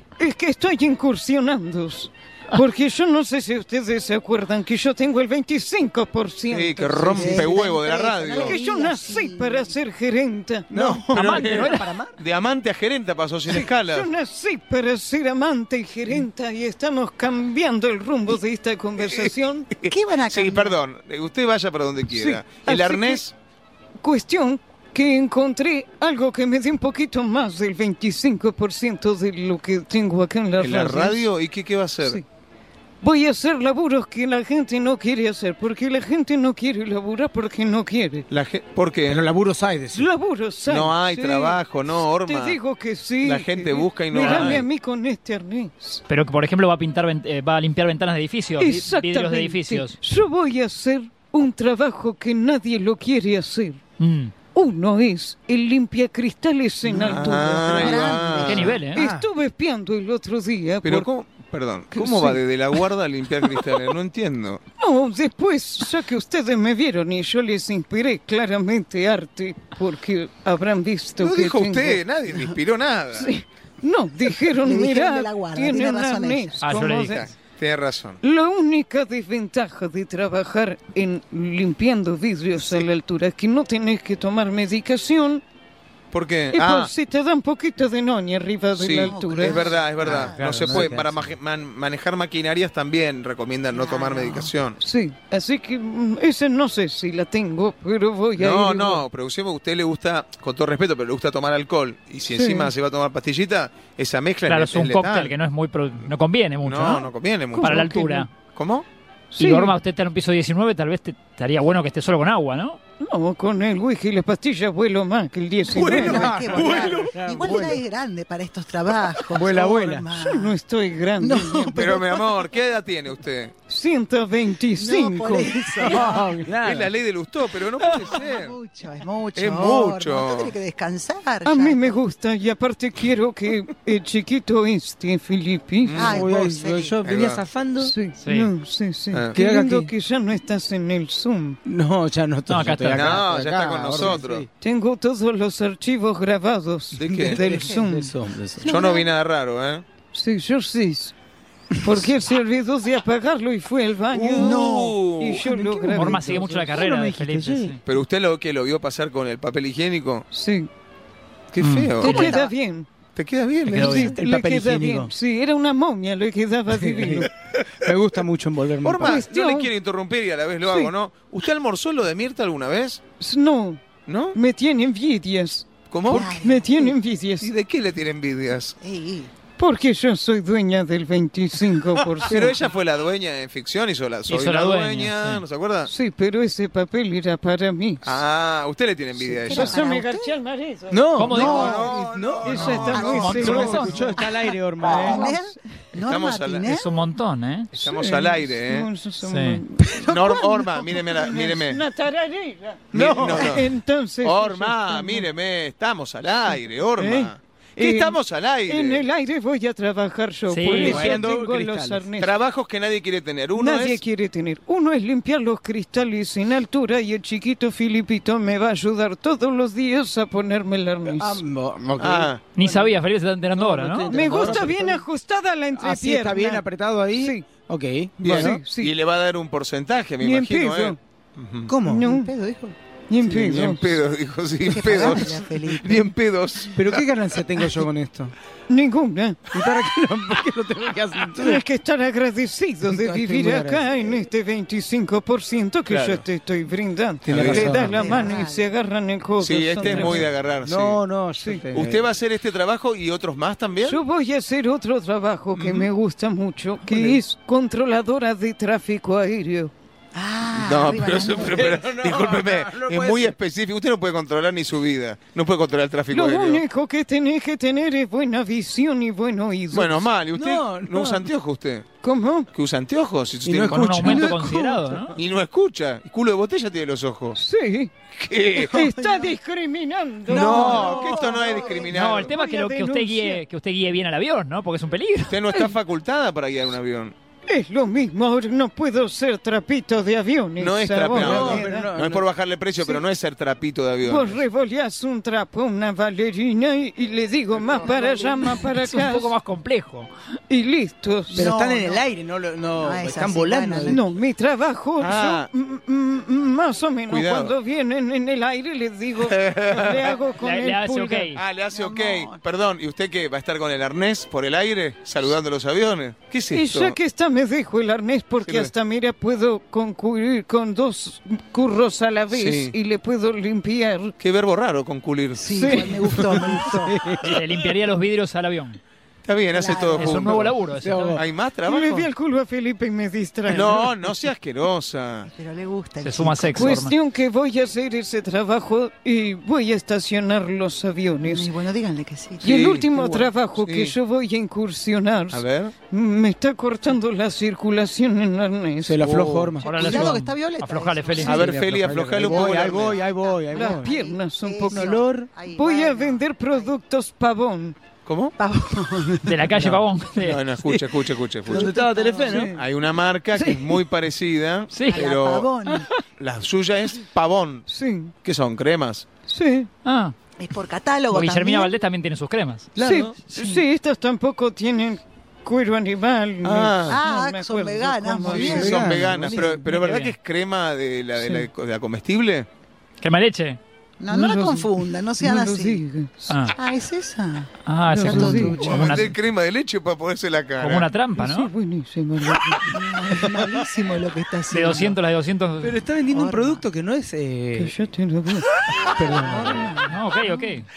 Es que estoy incursionando. Ah. Porque yo no sé si ustedes se acuerdan que yo tengo el 25%. Sí, que Sí, rompe está huevo de la impreso, radio. no le Que yo Sí, nací así. para ser gerente. No, Amante, ¿no era? De amante a gerente pasó sin escalas. Yo nací para ser amante y gerenta y estamos cambiando el rumbo de esta conversación. ¿Qué van a Sí, cambiar? perdón. eh, Usted vaya para donde quiera. Sí, así El que- arnés. Cuestión que encontré algo que me dé un poquito más del 25% de lo que tengo acá en la ¿En la radio? ¿Y qué, qué va a hacer? Sí. Voy a hacer laburos que la gente no quiere hacer, porque la gente no quiere laburar porque no quiere. La ge- ¿Por qué? En los laburos hay, decís. Laburos hay, No hay sí. trabajo, no, Orma. Te digo que sí. La gente busca y no Mírame hay. a mí con este arnés. Pero que, por ejemplo, va a pintar, ven- eh, va a limpiar ventanas de edificios, vi- vidrios de edificios. Yo voy a hacer un trabajo que nadie lo quiere hacer. Mm. Uno es el limpiacristales en altura. Ahí Grande. va. Qué nivel, ¿eh? Estuve espiando el otro día. Pero por- ¿cómo? Perdón, Que ¿cómo va sí. desde la guarda a limpiar cristales? No entiendo. No, después, ya que ustedes me vieron y yo les inspiré claramente arte, porque habrán visto No que dijo tengo- usted, nadie le inspiró nada. No, Le dijeron, dijeron mirá, de la guarda, tiene tiene un razón arnés", ella. Ah, yo como le de- dije. Tiene razón. La única desventaja de trabajar en limpiando vidrios a la altura es que no tenés que tomar medicación ¿Por qué? y Ah, pues se te da un poquito de noña arriba de sí, la altura. es verdad, es verdad. Ah, claro, no se no puede. se Para hace. maje- man- manejar maquinarias también recomiendan no tomar Claro. medicación. Sí, así que mm, esa no sé si la tengo, pero voy a No, ir- no, pero a usted le gusta, con todo respeto, pero le gusta tomar alcohol. Y si Sí. encima se va a tomar pastillita, esa mezcla Claro, es, es un es letal. cóctel que no es muy pro- no conviene mucho, no, ¿no? no conviene mucho. Para la ¿Cómo que altura. ¿Cómo? Sí, Y Orma, usted está en un piso 19, tal vez te- estaría bueno que esté solo con agua, ¿no? no, con el whisky y las pastillas vuelo más que el 19. No, hay que volar. Vuelo. Igual Vuelo. ya es grande para estos trabajos. Vuela, vuela. Orma. Yo no estoy grande. No, ni- Pero mi amor, ¿qué edad tiene usted? 125. No, por eso. Es la ley del Lustó, pero no puede ser. Es mucho, es mucho. Es Orma. mucho. Usted tiene que descansar. A ya. mí me gusta y aparte quiero que el chiquito este, Filipe. Ay, Uy, vos, ay, sí. yo Ahí venía va. zafando. Sí, Sí. no, sí, sí. Ah. Qué Que haga lindo aquí. que ya no estás en el Zoom. No, ya no estoy. No, acá yo estoy está. No, estoy ya está con nosotros. sí. Tengo todos los archivos grabados ¿De qué? del Zoom. De Zoom, de Zoom. Yo no vi nada raro, ¿eh? Sí, yo sí. Porque él se olvidó de apagarlo y fue al baño. Uh, Y yo lo grabé. Orma sigue mucho la carrera me de dijiste, Felipe. sí. sí. Pero usted lo que lo vio pasar con el papel higiénico, Sí. qué Mm. feo. ¿eh? Te queda estaba? bien. ¿Te queda bien? Te eh? quedó Sí, bien. El le papel queda higiénico. bien. Sí, era una momia, le quedaba divino. Me gusta mucho envolverme. en Orma, papel. no Cuestión. le quiero interrumpir y a la vez lo Sí. hago, ¿no? ¿Usted almorzó lo de Mirta alguna vez? No, ¿No? me tiene envidias. ¿Cómo? Claro. Me tiene envidias. ¿Y de qué le tiene envidias? Ey, ey. Porque yo soy dueña del 25%. Pero ella fue la dueña en ficción, hizo la, soy Hizo la la dueña, dueña, sí. ¿no se acuerda? Sí, pero ese papel era para mí. Ah, usted le tiene envidia a Sí, ella. Yo ¿Para se me usted? garché al marido. No, ¿Cómo no, dijo? no, No, Ella está no, muy no, no, celosa. no, escuchó, está al aire, Orma. ¿eh? ¿Tiner? ¿Norma Estamos a la- Tiner? Es un montón, ¿eh? Estamos Sí, al aire, ¿eh? somos- somos- Sí. Norma, Orma, míreme, la- Es míreme. Una tararera. No. No, no. Entonces. Orma, yo- míreme, estamos al aire, Orma. ¿Eh? Que En- estamos al aire. En el aire voy a trabajar yo. Sí, por eso bueno. tengo los Cristales. arneses. Trabajos que nadie quiere tener. Uno Nadie es... quiere tener. Uno es limpiar los cristales en altura y el chiquito Filipito me va a ayudar todos los días a ponerme el arnés. Ah, mo- ok. Ah, Ni sabía, Felipe se está enterando ahora, ¿no? no te- me ahora gusta bien apretado. ajustada la entrepierna. Así Ah, está bien apretado ahí. Sí. Ok. bien. Bueno. sí, sí. Y le va a dar un porcentaje, me Ni en imagino, pedo. ¿eh? ¿Cómo? No. Un pedo, dijo. Ni en Ni en pedo. pedos, dijo, sí, en Qué pedos. pagable, Felipe. Ni en pedos. ¿Pero qué ganancia tengo yo con esto? Ninguna. ¿Y para qué no, por qué lo tengo que hacer? Tienes que estar agradecido de Estoy vivir muy acá en agradecido. este 25% que Claro. yo te estoy brindando. Tiene Te razón. das la Tiene mano y razón. se agarran el codo. Sí, este es Sandra. muy de agarrar, sí. No, no, sí. ¿Usted va a hacer este trabajo y otros más también? Yo voy a hacer otro trabajo que me gusta mucho, que es controladora de tráfico aéreo. Ah, No, arriba pero, las eso- nubes. pero- pero- discúlpeme, no, no es puede muy ser. específico. Usted no puede controlar ni su vida, no puede controlar el tráfico Lo aéreo. único que tenés que tener es buena visión y buen oído. Bueno, mal, ¿y usted no, No, no. usa anteojos usted? ¿Cómo? ¿Que usa anteojos? Si usted no Con un escucho. aumento No escucho. considerado, ¿no? Y no escucha, y culo de botella tiene los ojos. Sí. ¿Qué? Está discriminando. No, que esto no es discriminado. No, el tema es que, Voy a lo, que, usted guíe, denunciar. que usted guíe bien al avión, ¿no? Porque es un peligro. Usted no está facultada para guiar un avión. Es lo mismo, ahora no puedo ser trapito de aviones. No es trapito, ahora, no, ¿verdad? pero No, es por bajarle precio, pero no es ser trapito de avión. Vos revoleás un trapo a una bailarina y, y le digo más para allá, más para Es un acá. poco más complejo. Y listo. Pero No, están en no. el aire, no, lo- no, No, es están así, volando. bueno, No, mi trabajo, Ah. yo, mm, mm, mm, más o menos Cuidado. cuando vienen en el aire les digo, le hago con Le- el le hace pulgar. ok. Ah, le hace ok. Mi amor. Perdón, ¿y usted qué? ¿Va a estar con el arnés por el aire saludando los aviones? ¿Qué es Y esto? ya que está me dejo el arnés porque Sí, lo- hasta mira puedo concurrir con dos curros a la vez Sí. y le puedo limpiar. Qué verbo raro, conculir. Sí, Sí. me gustó, me gustó. Le limpiaría los vidrios al avión. Está bien, hace Claro. todo Es junto. un nuevo laburo. Sí, eso. vos. ¿Hay más trabajo? Le di el culo a Felipe y me distrae. No, no sea asquerosa. Pero le gusta. el Se suma chico. sexo. Orma. Cuestión que voy a hacer ese trabajo y voy a estacionar los aviones. Y bueno, díganle que sí. Y el Mm, Sí, último qué bueno. trabajo Sí. que yo voy a incursionar A ver. me está cortando la circulación en arnés. Se la aflojo, Oh. Orma. Ahora le Cuidado ayudamos. que está Violeta. Aflojale, Sí, Félix. A ver, Sí, Feli, aflojale un poco el Ahí arnés. voy, ahí voy, ahí Las voy. piernas un Eso. poco. Un olor. Ahí, Voy a bueno. vender productos pavón. ¿Cómo? De la calle Pavón. De- No, no, escucha, escucha, escucha. ¿Dónde escucha. estaba Telefe, no? Hay una marca que es muy parecida, Sí. A la pero pavón. la suya es Pavón. Sí, ¿Qué son? ¿Cremas? sí. Ah, Es por catálogo porque Guillermina también. Valdés también tiene sus cremas. Claro. Sí, sí, estas tampoco tienen cuero animal. ni- Ah. Ah, me son acuerdo veganas, cómo muy es. bien. Son Veganas, veganas, pero, buenísimo. pero ¿verdad Qué que bien. es crema de la, de la- de la comestible? Crema de leche. No, no No la lo- confundan, no sean No lo así. digas. Ah, Ah, es esa. ah No, se no, confunde. sí. O como, una, vender crema de leche para ponerse la cara. como una trampa, Sí, ¿no? buenísimo. Ah. Es malísimo lo que está De haciendo. 200 las de 200. Pero está vendiendo un Orma. producto que no es... eh, Que yo te lo doy. Perdón. No, ok, ok.